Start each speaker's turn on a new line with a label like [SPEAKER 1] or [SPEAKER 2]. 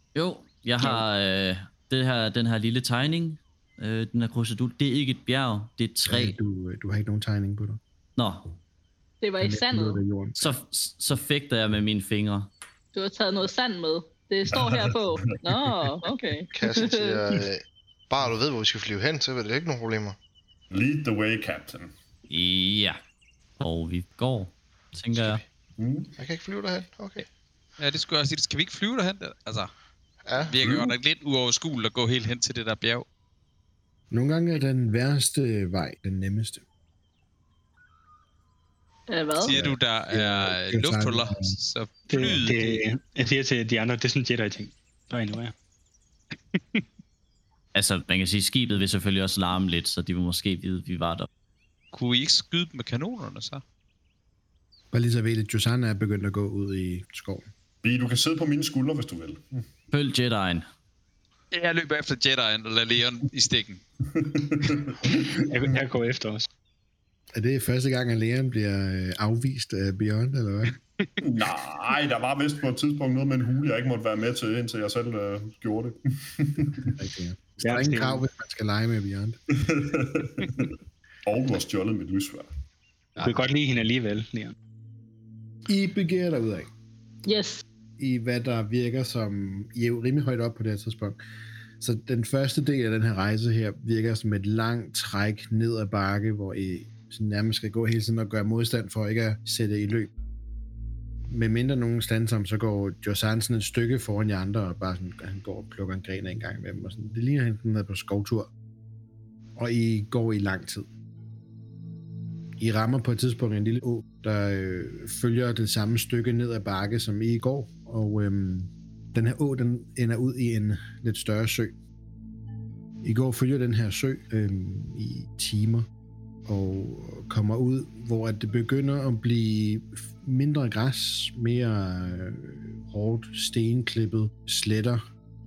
[SPEAKER 1] Jo, jeg har øh, det her, den her lille tegning, øh, den her krusedul. Det er ikke et bjerg, det er et træ.
[SPEAKER 2] Du, øh, du har ikke nogen tegning på dig.
[SPEAKER 1] Nå,
[SPEAKER 3] Det var i sandet.
[SPEAKER 2] Det er jorden.
[SPEAKER 1] så, så fægter jeg med mine fingre.
[SPEAKER 3] Du har taget noget sand med. Det står her på. Nå, okay.
[SPEAKER 4] Kassen siger, øh, bare du ved, hvor vi skal flyve hen, så er det ikke nogen problemer.
[SPEAKER 5] Lead the way, captain.
[SPEAKER 1] Ja, og vi går, tænker jeg.
[SPEAKER 5] Mm.
[SPEAKER 4] Jeg kan ikke flyve derhen, okay.
[SPEAKER 6] Ja, det skulle jeg også sige. Skal vi ikke flyve derhen? Altså,
[SPEAKER 4] Ja,
[SPEAKER 6] det virker godt nok lidt uoverskueligt at gå helt hen til det der bjerg.
[SPEAKER 2] Nogle gange er den værste vej den nemmeste.
[SPEAKER 3] Ja, hvad?
[SPEAKER 6] Siger du, der er
[SPEAKER 2] det er
[SPEAKER 6] lufthuller,
[SPEAKER 2] klart.
[SPEAKER 6] så
[SPEAKER 7] Det,
[SPEAKER 6] flyet...
[SPEAKER 7] det, jeg siger til de andre, det er sådan en Jedi-ting. Der ignorerer.
[SPEAKER 1] Altså, man kan sige, skibet vil selvfølgelig også larme lidt, så de vil måske vide, at vi var der.
[SPEAKER 6] Kunne I ikke skyde dem med kanonerne, så?
[SPEAKER 2] Bare lige så ved det, Josanna er begyndt at gå ud i skoven.
[SPEAKER 5] Vi, du kan sidde på mine skuldre, hvis du vil.
[SPEAKER 1] Følg Jedi'en.
[SPEAKER 6] Jeg løber efter Jedi'en og lader Leon i stikken.
[SPEAKER 7] Jeg, jeg går efter os.
[SPEAKER 2] Er det første gang, at læreren bliver øh, afvist af Bjørn, eller hvad?
[SPEAKER 5] Nej, der var vist på et tidspunkt noget med en hule, jeg ikke måtte være med til, indtil jeg selv øh, gjorde det.
[SPEAKER 2] Rigtig, ja. Der er ingen krav, hvis man skal lege med Bjørn.
[SPEAKER 5] Og du har stjålet mit lysvær.
[SPEAKER 7] Du kan godt lide hende alligevel, Leon.
[SPEAKER 2] I begiver dig ud af,
[SPEAKER 3] Yes.
[SPEAKER 2] i hvad der virker som, I er jo rimelig højt op på det her tidspunkt. Så den første del af den her rejse her virker som et langt træk ned ad bakke, hvor I sådan nærmest skal gå hele tiden og gøre modstand for ikke at sætte i løb. Med mindre nogen standsom, så går Josan sådan et stykke foran jer andre, og bare sådan, han går og plukker en gren af en gang med dem. Og sådan. Det ligner han sådan er på skovtur. Og I går i lang tid. I rammer på et tidspunkt en lille å, der øh, følger det samme stykke ned ad bakke, som I i går. Og øhm, den her å, den ender ud i en lidt større sø. I går følger den her sø øhm, i timer og kommer ud, hvor at det begynder at blive mindre græs, mere øh, hårdt stenklippet sletter.